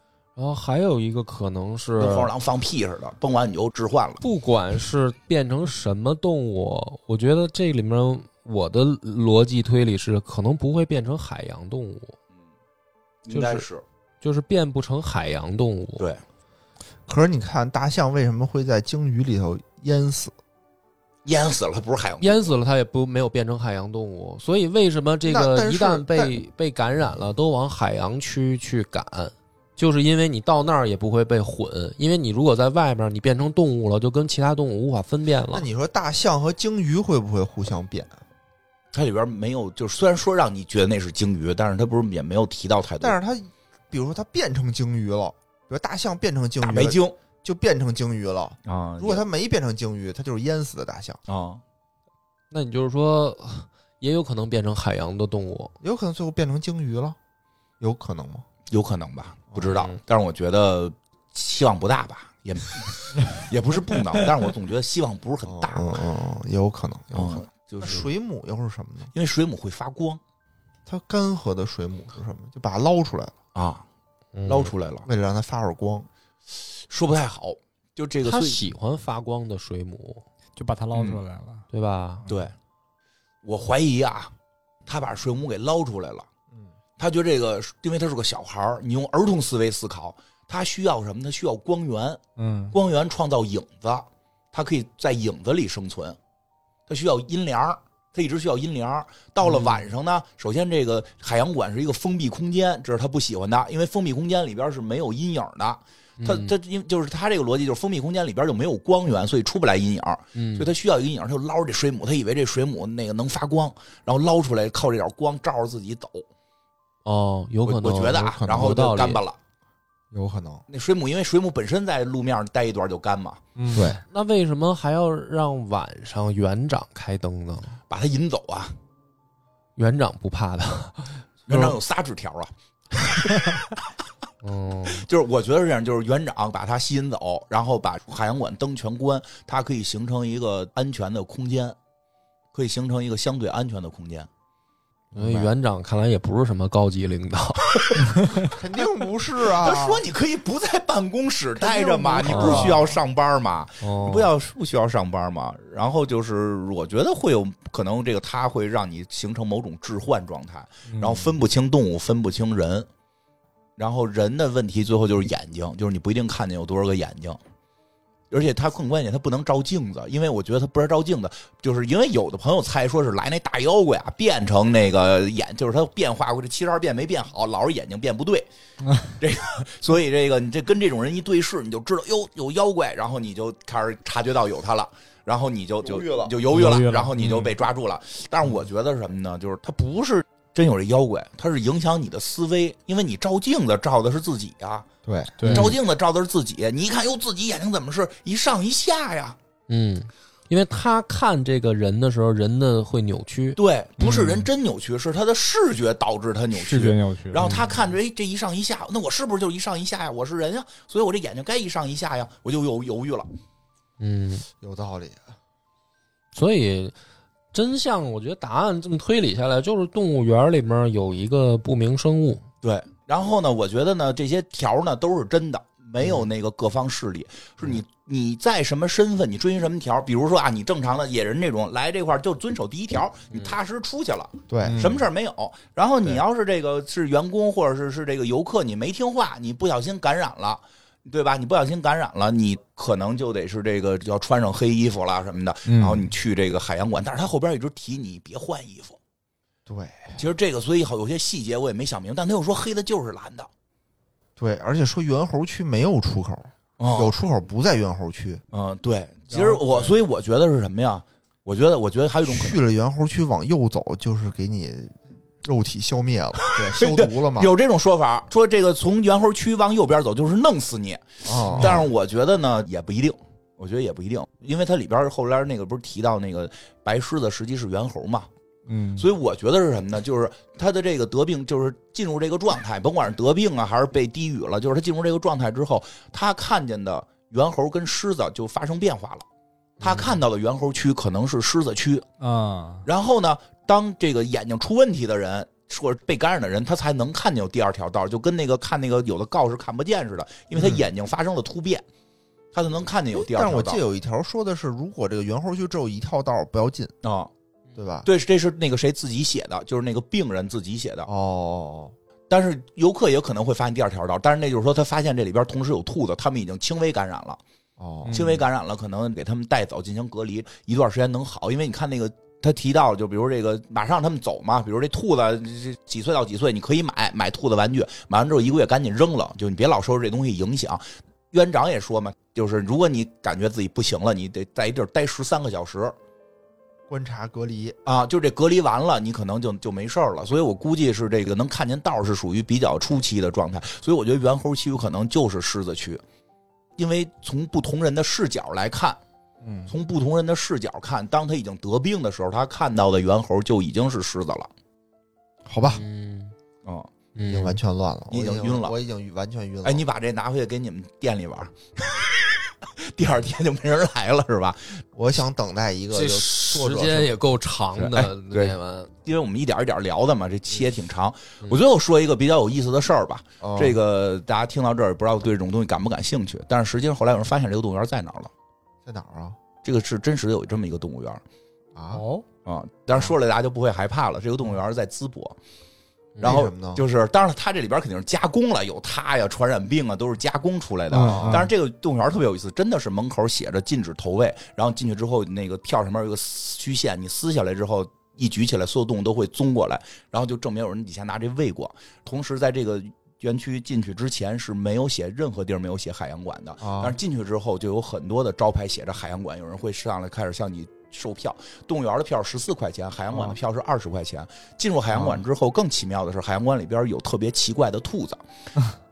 然后还有一个可能是啊跟，黄鼠狼放屁似的，崩完你就置换了。不管是变成什么动物，我觉得这里面我的逻辑推理是，可能不会变成海洋动物，应该是就是变不成海洋动物。对，可是你看，大象为什么会在鲸鱼里头淹死？淹死了，它不是海洋。淹死了，它也不没有变成海洋动物，所以为什么这那个但一是旦被被感染了，都往海洋区去赶，就是因为你到那儿也不会被混，因为你如果在外边，你变成动物了，就跟其他动物无法分辨那了。你说大象和鲸鱼会不会互相变？它里边没有，就是虽然说让你觉得那是鲸鱼，但是它不是也没有提到太多。但是它，比如说它变成鲸鱼了，比如大象变成鲸鱼大了，梅鲸就变成鲸鱼了。啊如果它没变成鲸鱼，它就是淹死的大象，它啊，那你就是说，也有可能变成海洋的动物，有可能最后变成鲸鱼了，有可能吗？有可能吧，不知道嗯。但是我觉得希望不大吧，也 也不是不能，但是我总觉得希望不是很大。嗯嗯，嗯也有可能，有可能。嗯，就那是水母又是什么呢？因为水母会发光它干涸的水母是什么？就把它捞出来了，啊，嗯捞出来了，为了让它发会儿光。说不太好。就这个它所以喜欢发光的水母，就把它捞出来了。对吧？对，我怀疑啊，他把水母给捞出来了。嗯，他觉得这个，因为他是个小孩儿，你用儿童思维思考，他需要什么？他需要光源，嗯，光源创造影子，他可以在影子里生存。他需要阴凉儿，他一直需要阴凉儿。到了晚上呢，首先这个海洋馆是一个封闭空间，这是他不喜欢的，因为封闭空间里边是没有阴影的。它嗯它因就是它这个逻辑就是封闭空间里边就没有光源，所以出不来阴影儿，嗯所以它需要一个阴影儿，它就捞着这水母，它以为这水母那个能发光，然后捞出来靠这点光照着自己走，哦，有我可能，我觉得有啊可，能然后有道就理干巴了。有可能。那水母因为水母本身在路面上待一段就干嘛，嗯对，那为什么还要让晚上园长开灯呢？把它引走啊。园长不怕的，园长有仨纸条啊，嗯，就是我觉得是这样，就是园长把它吸引走，然后把海洋馆灯全关，它可以形成一个安全的空间，可以形成一个相对安全的空间。所以园长看来也不是什么高级领导，肯定不是 啊！他说：“你可以不在办公室待着嘛，肯你定不不是需要上班啊嘛， 哦你不要不需要上班嘛。”然后就是，我觉得会有可能这个他会让你形成某种置换状态，嗯然后分不清动物，分不清人。然后人的问题最后就是眼睛，就是你不一定看见有多少个眼睛，而且他更关键，他不能照镜子，因为我觉得他不是照镜子，就是因为有的朋友猜说是来那大妖怪啊，变成那个眼，就是他变化过这七十二变没变好，老是眼睛变不对，这个，所以这个你这跟这种人一对视，你就知道哟有妖怪，然后你就开始察觉到有他了。然后你就就犹豫了就犹豫了犹豫，了嗯然后你就被抓住了。但是我觉得是什么呢？就是他不是真有这妖怪，他是影响你的思维，因为你照镜子照的是自己啊，对，对，照镜子照的是自己。你一看，哟，自己眼睛怎么是一上一下呀？嗯，因为他看这个人的时候，人的会扭曲，对，不是人真扭曲，是他的视觉导致他扭嗯视觉曲。扭曲。嗯然后他看着，哎，这一上一下，那我是不是就一上一下呀？我是人呀，所以我这眼睛该一上一下呀，我就有犹豫了。嗯，有道理。啊所以真相，我觉得答案这么推理下来，就是动物园里面有一个不明生物，对，然后呢，我觉得呢，这些条呢都是真的，没有那个各方势嗯力。是你你在什么身份，你追寻什么条？比如说啊，你正常的野人这种来这块儿就遵守第一条，你踏实出去了，对，嗯什么事儿没有。然后你要是这个是员工或者是是这个游客，你没听话，你不小心感染了。对吧？你不小心感染了，你可能就得是这个要穿上黑衣服啦什么的，嗯然后你去这个海洋馆。但是他后边一直提你别换衣服。对，其实这个，所以好有些细节我也没想明白，但他又说黑的就是蓝的，对，而且说猿猴区没有出口，哦有出口不在猿猴区，嗯，对，其然实后我所以我觉得是什么呀？我觉得，我觉得还有一种可去了猿猴区往右走就是给你肉体消 灭了，对，消毒了嘛能，。有这种说法，说这个从猿猴区往右边走就是弄死你，啊，哦但是我觉得呢也不一定，我觉得也不一定，因为它里边后边那个不是提到那个白狮子实际是猿猴嘛，嗯，所以我觉得是什么呢？就是他的这个得病，就是进入这个状态，甭管是得病啊，还是被低语了，就是他进入这个状态之后，他看见的猿猴跟狮子就发生变化了。他嗯看到的猿猴区可能是狮子区，啊，然后呢，当这个眼睛出问题的人或者被感染的人，他才能看见有第二条道，就跟那个看那个有的告示看不见似的，因为他眼睛发生了突变，他才能看见有第二嗯但是条我记道得。有一条说的是，如果这个猿猴区只有一条道，不要进，啊、对吧？对，这是那个谁自己写的，就是那个病人自己写的。哦，但是游客也可能会发现第二条道，但是那就是说他发现这里边同时有兔子，他们已经轻微感染了，哦，轻微感染了，可能给他们带走进行隔离，一段时间能好，因为你看那个。他提到，就比如这个，马上他们走嘛，比如这兔子这这几岁到几岁，你可以买买兔子玩具，买完之后一个月赶紧扔了，就你别老受这东西影响。院长也说嘛，就是如果你感觉自己不行了，你得在一地儿待十三个小时，观察隔离，啊，就这隔离完了，你可能就就没事儿了。所以我估计是这个能看见道儿是属于比较初期的状态，所以我觉得猿猴区有可能就是狮子区，因为从不同人的视角来看，嗯从不同人的视角看，当他已经得病的时候，他看到的猿猴就已经是狮子了。好吧，嗯嗯，已嗯，经完全乱了，你已我经晕了我已经完全晕了。哎，你把这拿回去给你们店里玩儿， 第二天就没人来了是吧？我想等待一个这就作时者间是也够长是哎的，对念完因为我们一点儿一点儿聊的嘛，这期也挺长。嗯我最后说一个比较有意思的事儿吧，哦这个大家听到这儿，不知道对这种东西感不感兴趣？但是实际上后来有人发现这个动物园在哪儿了，在哪儿啊？这个是真实的有这么一个动物园啊，哦，啊。但是说了大家就不会害怕了，这个动物园在淄博，然嗯为后什么呢就是当然它这里边肯定是加工了，有它呀、传染病啊都是加工出来的。啊嗯嗯但是这个动物园特别有意思，真的是门口写着禁止投喂，然后进去之后那个票上面有个虚线，你撕下来之后。一举起来，所有动物都会综过来，然后就证明有人以前拿这喂过。同时，在这个园区进去之前是没有写任何地儿没有写海洋馆的，啊但是进去之后就有很多的招牌写着海洋馆，有人会上来开始向你售票。动物园的票十四块钱，海洋啊馆的票是二十块钱。进入海洋馆之后，更奇妙的是，海洋馆里边有特别奇怪的兔 子。